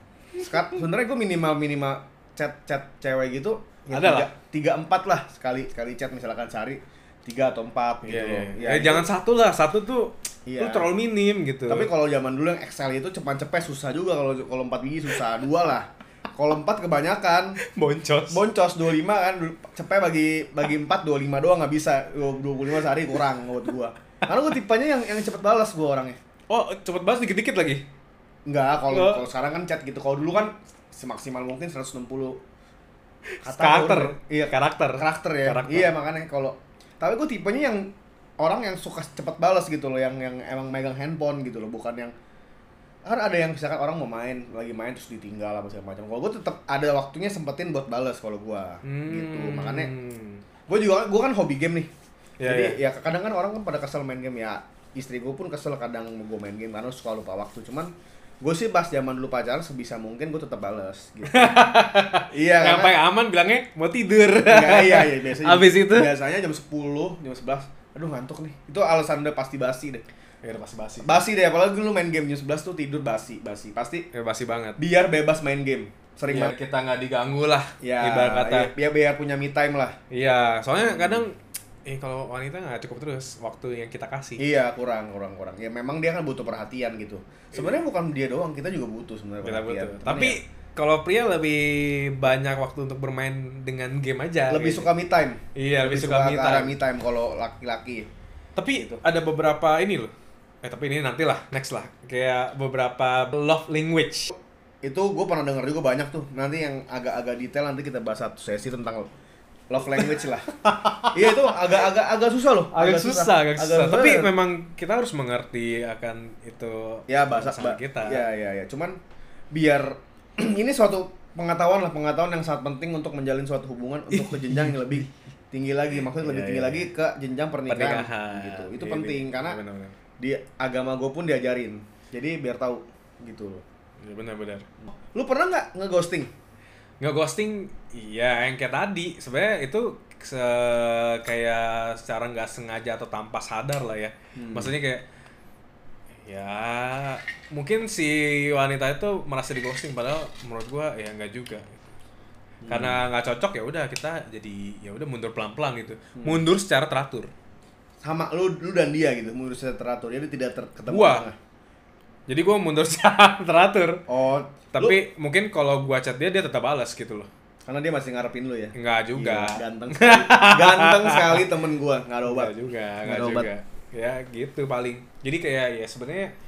sekat. Sebenarnya gue minimal minimal chat chat cewek gitu. Ada tiga- lah. Tiga empat lah sekali sekali chat misalkan sehari tiga atau empat gitu. Iya, iya. loh. Ya, Ya, itu. jangan satu lah, satu tuh lu Iya. terlalu minim gitu. Tapi kalau zaman dulu yang Excel itu cepat cepet susah juga kalau kalau empat biji susah dua lah. Kalau empat kebanyakan boncos. boncos 25 kan dulu cepet bagi bagi 4 25 doang nggak bisa 25 sehari kurang buat gua karena gua tipenya yang yang cepet balas gua orangnya oh, cepet banget dikit-dikit lagi. Enggak, kalau Nggak. kalau sekarang kan chat gitu. Kalau dulu kan semaksimal mungkin 160 kata Karakter. turun. Iya, karakter. karakter. Karakter ya. Karakter. Iya, makanya kalau tapi gue tipenya yang orang yang suka cepet balas gitu loh, yang yang emang megang handphone gitu loh, bukan yang kan ada yang misalkan orang mau main, lagi main terus ditinggal apa segala macam. Kalau gue tetap ada waktunya sempetin buat balas kalau gue Hmm. gitu. Makanya gue juga gue kan hobi game nih Iya, jadi ya kadang kan orang kan pada kesel main game ya istri gue pun kesel kadang gue main game karena suka lupa waktu cuman gue sih pas zaman dulu pacaran sebisa mungkin gue tetap balas gitu iya yang karena paling aman bilangnya mau tidur. Enggak, iya iya biasanya jam- Abis itu? biasanya jam 10 jam 11 aduh ngantuk nih itu alasan udah pasti basi deh Ya udah pasti basi. basi deh apalagi lu main game jam 11 tuh tidur basi basi pasti Ya basi banget. biar bebas main game sering Biar banget kita nggak diganggu lah. ya, Iya. Ibarat kata. ya, biar, biar punya me time lah Iya, soalnya kadang eh kalau wanita nggak cukup terus waktu yang kita kasih. Iya kurang kurang kurang. Ya memang dia kan butuh perhatian gitu. Sebenarnya bukan dia doang, kita juga butuh sebenarnya Iya. Kita perhatian. butuh. Cuman Tapi kalau pria lebih banyak waktu untuk bermain dengan game ya, aja. lebih gitu. suka me time. Iya, lebih suka me ke time. arah me time kalau laki-laki. Tapi Gitu. ada beberapa ini loh. Eh tapi ini nanti lah, next lah. Kayak beberapa love language. Itu gue pernah dengar juga banyak tuh. Nanti yang agak-agak detail nanti kita bahas satu sesi tentang love language lah. iya itu agak-agag agak susah loh. Agak, susah, agak susah. Tapi dan- memang kita harus mengerti akan itu ya bahasa pasangan ba- kita. Ya ya ya. Cuman biar ini suatu pengetahuan lah pengetahuan yang sangat penting untuk menjalin suatu hubungan untuk ke jenjang yang lebih tinggi lagi maksudnya lebih Iya, tinggi iya. lagi ke jenjang pernikahan, Pernikahan. gitu itu Iya, penting iya. karena Benar-benar. di agama gue pun diajarin jadi biar tahu gitu loh Ya, benar-benar. lu pernah nggak ngeghosting nggak ghosting iya yang kayak tadi sebenarnya itu se- kayak secara nggak sengaja atau tanpa sadar lah ya Hmm. maksudnya kayak ya mungkin si wanita itu merasa di ghosting padahal menurut gua ya nggak juga Hmm. karena nggak cocok ya udah kita jadi ya udah mundur pelan pelan gitu Hmm. mundur secara teratur sama lu lu dan dia gitu menurut saya teratur jadi tidak ter- ketemu Gua. tengah. jadi gua mundur secara teratur oh tapi tapi mungkin kalau gua chat dia dia tetap balas gitu loh karena dia masih ngarepin lu ya nggak Iya, juga Gila, ganteng sekali ganteng sekali temen gue nggak ada obat Nggak Iya, juga, Nggak nggak ada obat. juga. Ya gitu paling. Jadi kayak ya sebenarnya